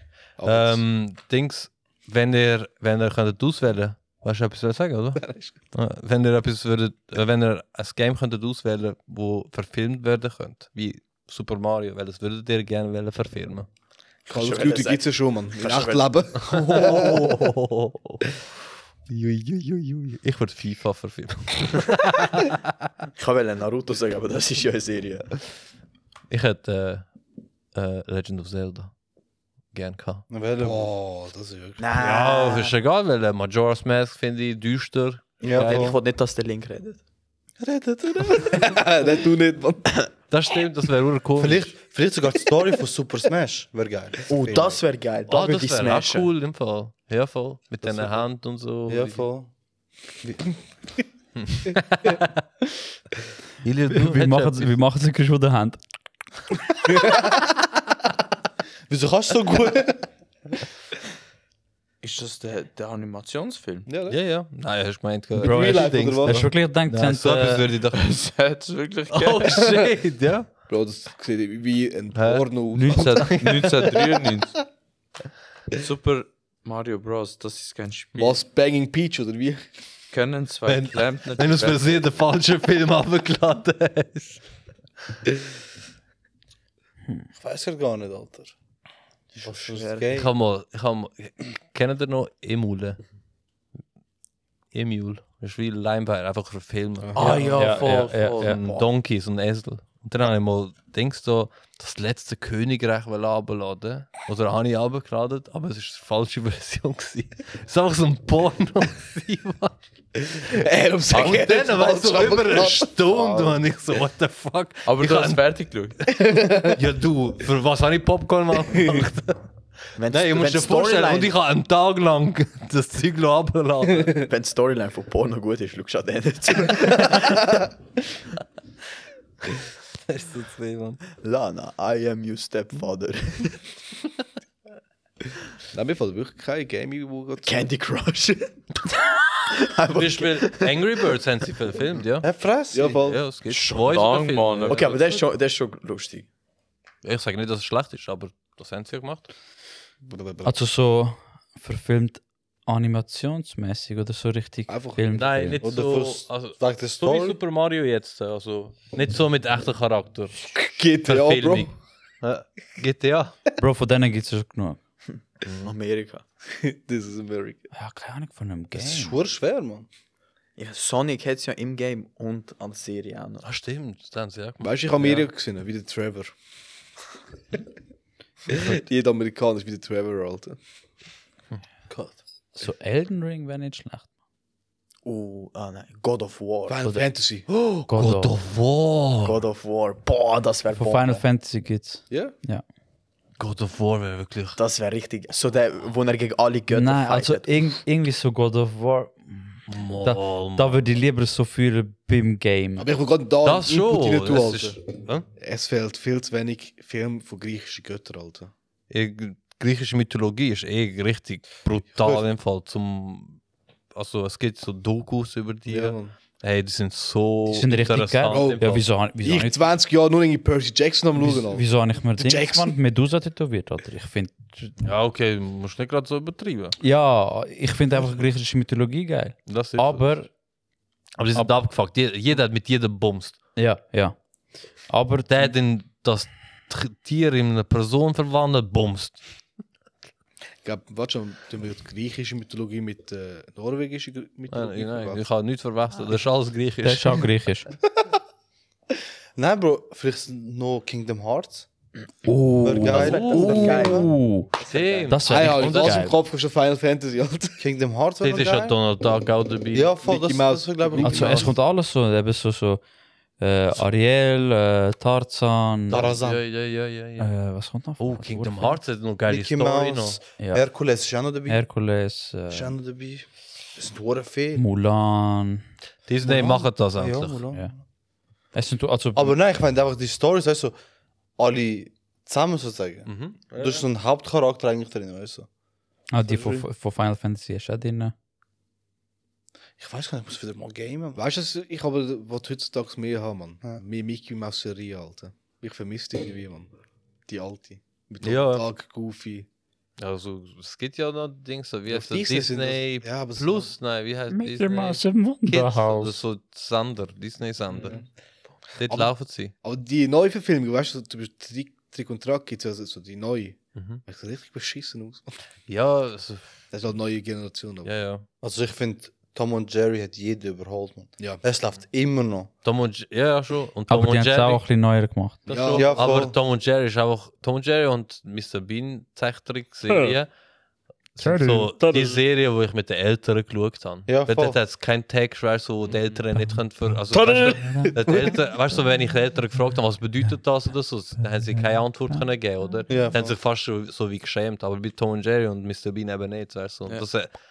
aber jetzt- Ähm, Dings, wenn ihr, wenn ihr könntet auswählen, weißt du etwas zu sagen, oder? Ja, wenn ihr etwas würdet, äh, wenn ihr ein Game könntet auswählen, wo verfilmt werden könnte, wie Super Mario, weil das würdet ihr gerne wollen verfilmen. Call schon of wieder Duty sagen. gibt's ja schon, Mann. In schon acht wieder- Leben. Uiuiuiui. Ich würde FIFA verfilmen. Ich wollte Naruto sagen, aber das ist ja eine Serie. Ich hätte äh, äh, Legend of Zelda gern gehabt. Boah, das ist wirklich... Nein. Ja, ist egal, weil äh, Majora's Mask finde ich düster. Ja, ich will nicht, dass der Link redet. Äh, Nein, du nicht, Mann. Das stimmt, das wäre urcool. Vielleicht, vielleicht sogar die Story von Super Smash wäre geil. Oh, das wäre geil. Da Ah, würde das ich wäre auch smashen. cool im Fall. Ja, voll. Mit Das deiner wär- Hand und so. Ja, voll. Ilya, du Wie hättest machen etwas. sie, wie machen sie schon die Hand? Wieso kannst du so gut? Ist das der, der Animationsfilm? Ja, Ja, ja. Nein, hast du gemeint, Bro, Real hast Life, Dings. oder was? du wirklich gedacht, Nein, sie so etwas haben... äh, würde ich doch. Das hat es wirklich Oh gegeben. shit, ja. Bro, das sieht wie ein Hä? Porno. 19, 1993. Super Mario Bros. Das ist kein Spiel. Was, Banging Peach, oder wie? Können zwei Wenn- Klempner Wenn du es die Welt- versehen den falschen Film abgeladen hast. Ich weiß ja gar nicht, Alter. Was für ein Ich Game. hab mal, ich hab mal. Kennt ihr noch Emule? Emule. Das ist wie Limewire, einfach für Filme. Ah ja, Ja, voll, ja, ja, voll. ja. Ein Donkey, so ein Esel. Und dann habe ich mal, denkst du, das letzte Königreich will abladen. Oder habe ich abgeladen, aber es war die falsche Version. gewesen. Es war einfach so ein Porno. gewesen, Mann. Ey, um Und dann war es so über eine Stunde und ich so, what the fuck? Aber ich du hast kann, fertig geschaut. ja du, für was habe ich Popcorn mal gemacht? Wenn Nein, ich muss dir vorstellen, und ich habe einen Tag lang das Zeug abgeladen. Wenn die Storyline von Porno gut ist, schaust du an den zu. Das ist so zwei, Mann. Lana, I am your stepfather. Nein, mir fällt wirklich kein Game, wo gerade... Candy Crush. Zum Beispiel Angry Birds haben sie verfilmt, ja? Hä, fress? Ja, voll. Ja, es gibt Schon zwei lang, Filme. Mann. Okay, aber das ist schon, das ist schon lustig. Ich sage nicht, dass es schlecht ist, aber das haben sie ja gemacht. Also so verfilmt animationsmäßig oder so richtig Einfach- Film? Nein, nicht Oder so. fürs- Also, Wegen der so wie Story? Super Mario jetzt. Also, nicht so mit echtem Charakter. GTA, Bro. Verfilmung. Ja, GTA. Bro, von denen gibt es ja schon genug. Mhm. Amerika. This is America. Ja, keine Ahnung von einem Das ist Game. schwer schwer, Mann. Ja, Sonic hat es ja im Game und an der Serie auch noch. Ah, stimmt, das haben sie ja gemacht. Weißt du, ich habe Amerika gesehen, wie der Trevor. Jeder Amerikaner ist dus wie der Trevor, Alter. Gott. So Elden Ring wäre nicht schlecht. Oh, ah nein, God of War. Final Fantasy. God, of- War. God of War. Boah, das wäre Von Final Fantasy gibt's. Ja? God of War wäre wirklich. Das wäre richtig. So der, wo er gegen alle Götter Nein, also fightet. irg irgendwie so God of War. Mal, Da würde ich lieber so führen beim Game. Aber ich will gerade da das einen Input schon. rein tun, es, Alter. ist, hä? Es fehlt viel zu wenig Film von griechischen Göttern, Alter. Eh, griechische Mythologie ist eh richtig brutal im Fall. Zum, also es gibt so Dokus über die. Mann. Hey, die sind so Die sind richtig geil. interessant. Oh, im Ja, Fall. wieso, wieso, Ich nicht, 20 Jahre nur irgendwie Percy Jackson am Schauen, wieso, Alter. wieso habe ich mir Dings Jackson. gemacht? Medusa tätowiert, oder? Ich finde... ja, okay, du musst nicht gerade so übertreiben. Ja, ich finde einfach griechische Mythologie geil. Das ist Aber... aber die sind abgefuckt. Je- Jeder hat mit jedem bumst. Ja, ja. Aber Der hat in das T- Tier in eine Person verwandelt, bumst. Ich glaube, warte schon, tun wir die griechische Mythologie mit äh, norwegischer Gr- Mythologie. Nein, nein, verwechseln? ich kann nichts verwechseln. Ah. Das ist alles der griechisch. ist auch griechisch. Nein, Bro, vielleicht noch Kingdom Hearts. Oh, Wär geil. oh. Same. das Ah wäre ja, echt und das geil. im Kopf ist schon Final Fantasy, Alter. Kingdom Hearts Dort wäre ist ja geil. Donald Duck auch dabei. Ja, voll, das, Mickey das Mouse. wäre, glaube ich, Also es kommt alles so, eben so, so äh, Ariel, äh, Tarzan, ja, Tarzan. ja, ja, ja. ja. äh, was kommt noch? Oh, Kingdom Hearts hat noch geile Mickey Story Mouse. Ja. Herkules ist auch noch dabei. Herkules, Ist äh, auch noch dabei. Das sind hohe Feen. Mulan. noch. Disney Mulan. macht das Ja, endlich. Mulan. Ja. Es sind also Aber nein, ich meine einfach die Stories, weißt du, alle zusammen sozusagen. Mhm. Du hast so einen Hauptcharakter eigentlich drin, weißt du. Ah, die von, von Final Fantasy eh. ist auch drin. Ich weiß gar nicht, ich muss wieder mal gamen. Weißt du, was ich aber was heutzutage mehr habe, Mann? Ja. Mehr Mickey Mouse Serie, Alter. Ich vermisse die irgendwie, Mann. Die alte. Mit Ja. Tag Goofy. Also, es gibt ja noch Dings, so wie Auf heißt das? Disney sind das- Disney Ja, aber es- Plus, nein, wie heißt Mickey Disney Mouse im Kids oder Wunderhaus. so Sander, Disney Sander. Dort Mhm. Aber- laufen sie. Aber die neue Verfilmung, weißt du, so zum Beispiel Trick, Trick und Track gibt es also so die neue. Mhm. Das sieht richtig beschissen aus. Ja, so, Das ist halt neue Generation. Aber. ja, ja. Also ich finde, Tom und Jerry hat jeden überholt, man. Ja. Es läuft immer noch. Tom und Jerry, ja, ja, schon. Und Tom Aber die und haben es Jerry. auch ein bisschen neuer gemacht. das Ja, schon. ja, voll. aber Tom und Jerry ist auch. Tom und Jerry und Mr. Bean Zeichentrickserie. sind Jerry, So das die ist- Serie, wo ich mit den Älteren geschaut habe. Ja, Weil voll. dort hat es keinen Text, weißt du, wo die Älteren nicht können. Für, also, weißt du, Weil die Eltern, weißt du, wenn ich die Eltern gefragt habe, was bedeutet das oder so, dann haben sie keine Antwort können geben, oder? Ja, Dann haben sie sich fast so, so wie geschämt, aber bei Tom und Jerry und Mr. Bean eben nicht, weißt du. Und Ja. das, äh,